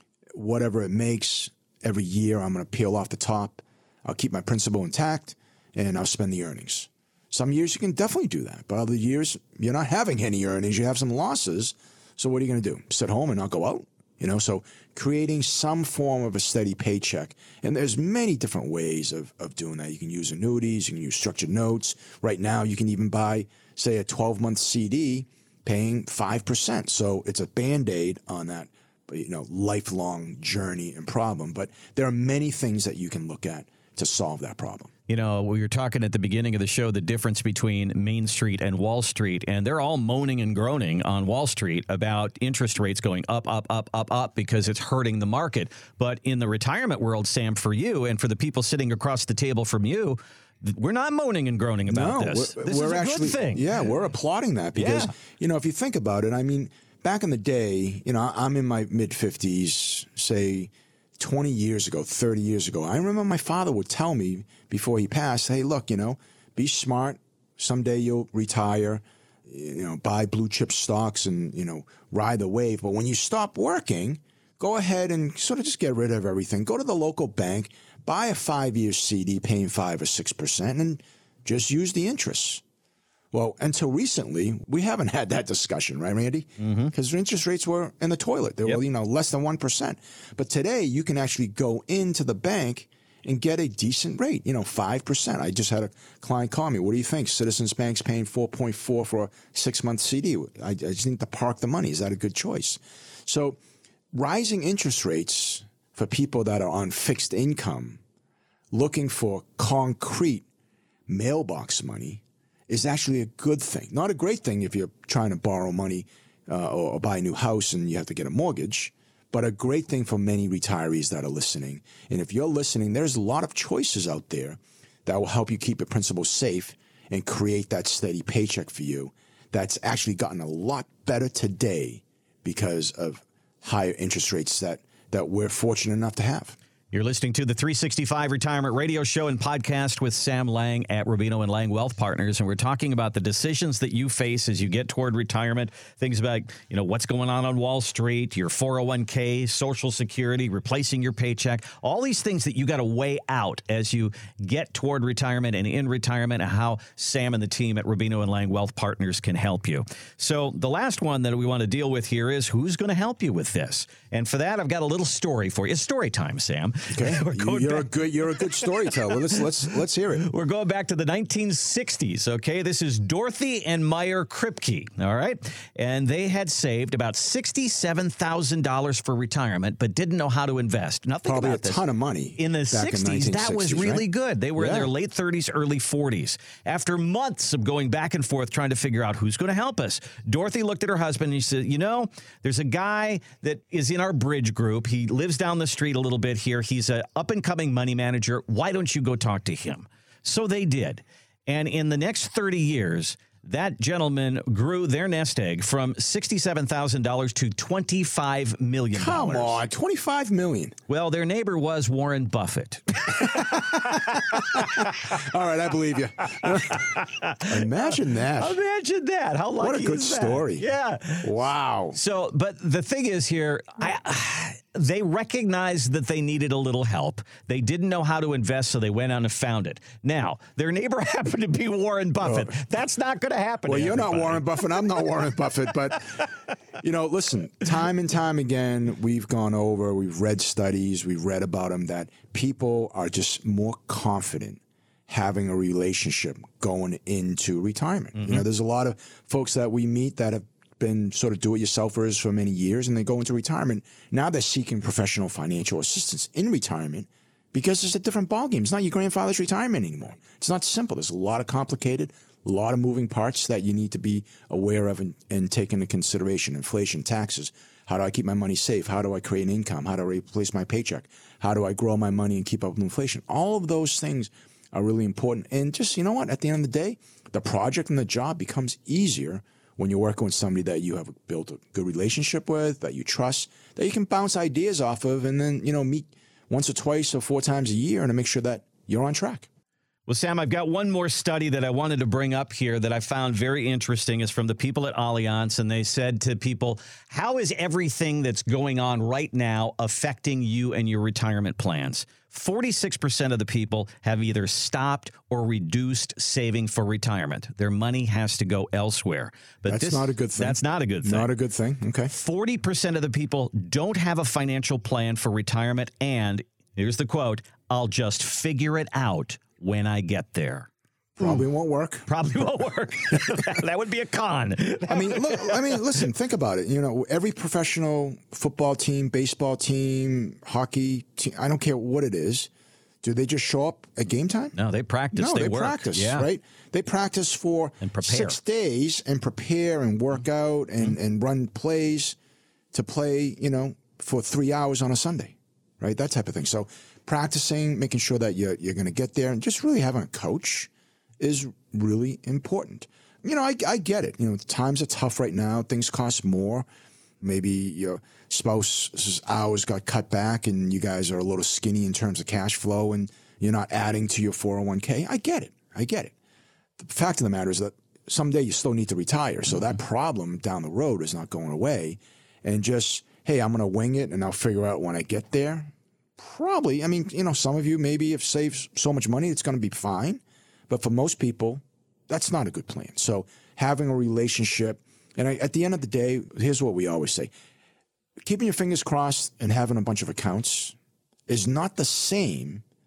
whatever it makes every year. I'm going to peel off the top. I'll keep my principal intact and I'll spend the earnings. Some years you can definitely do that, but other years you're not having any earnings, you have some losses. So what are you going to do? Sit home and not go out? You know, so creating some form of a steady paycheck. And there's many different ways of, of doing that. You can use annuities, you can use structured notes. Right now, you can even buy, say, a 12 month CD paying 5%. So it's a band aid on that, you know, lifelong journey and problem. But there are many things that you can look at to solve that problem. You know, we were talking at the beginning of the show the difference between Main Street and Wall Street, and they're all moaning and groaning on Wall Street about interest rates going up, up, up, up, up because it's hurting the market. But in the retirement world, Sam, for you and for the people sitting across the table from you, we're not moaning and groaning about no, this. We're, this we're actually, thing. Yeah, we're applauding that because, yeah. you know, if you think about it, I mean, back in the day, you know, I'm in my mid 50s, say 20 years ago, 30 years ago. I remember my father would tell me before he passed, hey, look, you know, be smart. Someday you'll retire, you know, buy blue chip stocks and, you know, ride the wave. But when you stop working, go ahead and sort of just get rid of everything. Go to the local bank, buy a five year CD paying five or 6%, and just use the interest. Well, until recently, we haven't had that discussion, right, Randy? Because mm-hmm. interest rates were in the toilet. They yep. were, you know, less than 1%. But today, you can actually go into the bank and get a decent rate, you know, 5%. I just had a client call me. What do you think? Citizens Bank's paying 4.4 for a six month CD. I, I just need to park the money. Is that a good choice? So, rising interest rates for people that are on fixed income looking for concrete mailbox money is actually a good thing. Not a great thing if you're trying to borrow money uh, or, or buy a new house and you have to get a mortgage. But a great thing for many retirees that are listening. And if you're listening, there's a lot of choices out there that will help you keep your principal safe and create that steady paycheck for you. That's actually gotten a lot better today because of higher interest rates that, that we're fortunate enough to have. You're listening to the 365 Retirement Radio Show and podcast with Sam Lang at Rubino and Lang Wealth Partners, and we're talking about the decisions that you face as you get toward retirement. Things about you know what's going on on Wall Street, your 401k, Social Security, replacing your paycheck, all these things that you got to weigh out as you get toward retirement and in retirement, and how Sam and the team at Rubino and Lang Wealth Partners can help you. So the last one that we want to deal with here is who's going to help you with this, and for that I've got a little story for you. It's story time, Sam. Okay, you're back. a good you're a good storyteller. let's let's let's hear it. We're going back to the 1960s. Okay, this is Dorothy and Meyer Kripke. All right, and they had saved about sixty-seven thousand dollars for retirement, but didn't know how to invest. Nothing probably a this. ton of money in the 60s. In that was really right? good. They were yeah. in their late 30s, early 40s. After months of going back and forth trying to figure out who's going to help us, Dorothy looked at her husband and she said, "You know, there's a guy that is in our bridge group. He lives down the street a little bit here. He He's an up and coming money manager. Why don't you go talk to him? So they did. And in the next 30 years, that gentleman grew their nest egg from $67,000 to $25 million. Come on, 25 million. Well, their neighbor was Warren Buffett. All right, I believe you. Imagine that. Imagine that. How lucky What a good story. Yeah. Wow. So, but the thing is here, I they recognized that they needed a little help. They didn't know how to invest, so they went out and found it. Now, their neighbor happened to be Warren Buffett. Oh. That's not going to happen. Well, to you're everybody. not Warren Buffett. I'm not Warren Buffett. But, you know, listen, time and time again, we've gone over, we've read studies, we've read about them that people are just more confident having a relationship going into retirement. Mm-hmm. You know, mm-hmm. there's a lot of folks that we meet that have been sort of do-it-yourselfers for many years, and they go into retirement. Now they're seeking professional financial assistance in retirement because it's a different ballgame. It's not your grandfather's retirement anymore. It's not simple. There's a lot of complicated, a lot of moving parts that you need to be aware of and, and take into consideration. Inflation, taxes. How do I keep my money safe? How do I create an income? How do I replace my paycheck? How do I grow my money and keep up with inflation? All of those things are really important. And just, you know what? At the end of the day, the project and the job becomes easier when you're working with somebody that you have built a good relationship with, that you trust, that you can bounce ideas off of, and then, you know, meet once or twice or four times a year and to make sure that you're on track. Well, Sam, I've got one more study that I wanted to bring up here that I found very interesting. is from the people at Allianz, and they said to people, "How is everything that's going on right now affecting you and your retirement plans?" Forty-six percent of the people have either stopped or reduced saving for retirement. Their money has to go elsewhere. But that's this, not a good thing. That's not a good thing. Not a good thing. Okay. Forty percent of the people don't have a financial plan for retirement, and here's the quote: "I'll just figure it out." When I get there. Probably won't work. Probably won't work. that would be a con. I mean, look. I mean, listen. Think about it. You know, every professional football team, baseball team, hockey team. I don't care what it is. Do they just show up at game time? No, they practice. No, they, they practice. Yeah. Right. They practice for six days and prepare and work out and mm-hmm. and run plays to play. You know, for three hours on a Sunday. Right. That type of thing. So practicing, making sure that you're, you're going to get there, and just really having a coach is really important. You know, I, I get it. You know, times are tough right now. Things cost more. Maybe your spouse's hours got cut back and you guys are a little skinny in terms of cash flow and you're not adding to your 401k. I get it. I get it. The fact of the matter is that someday you still need to retire. So that mm-hmm. problem down the road is not going away. And just, hey, I'm going to wing it and I'll figure out when I get there. Probably. I mean, you know, some of you maybe have saved so much money, it's going to be fine. But for most people, that's not a good plan. So having a relationship, and I, at the end of the day, here's what we always say keeping your fingers crossed and having a bunch of accounts is not the same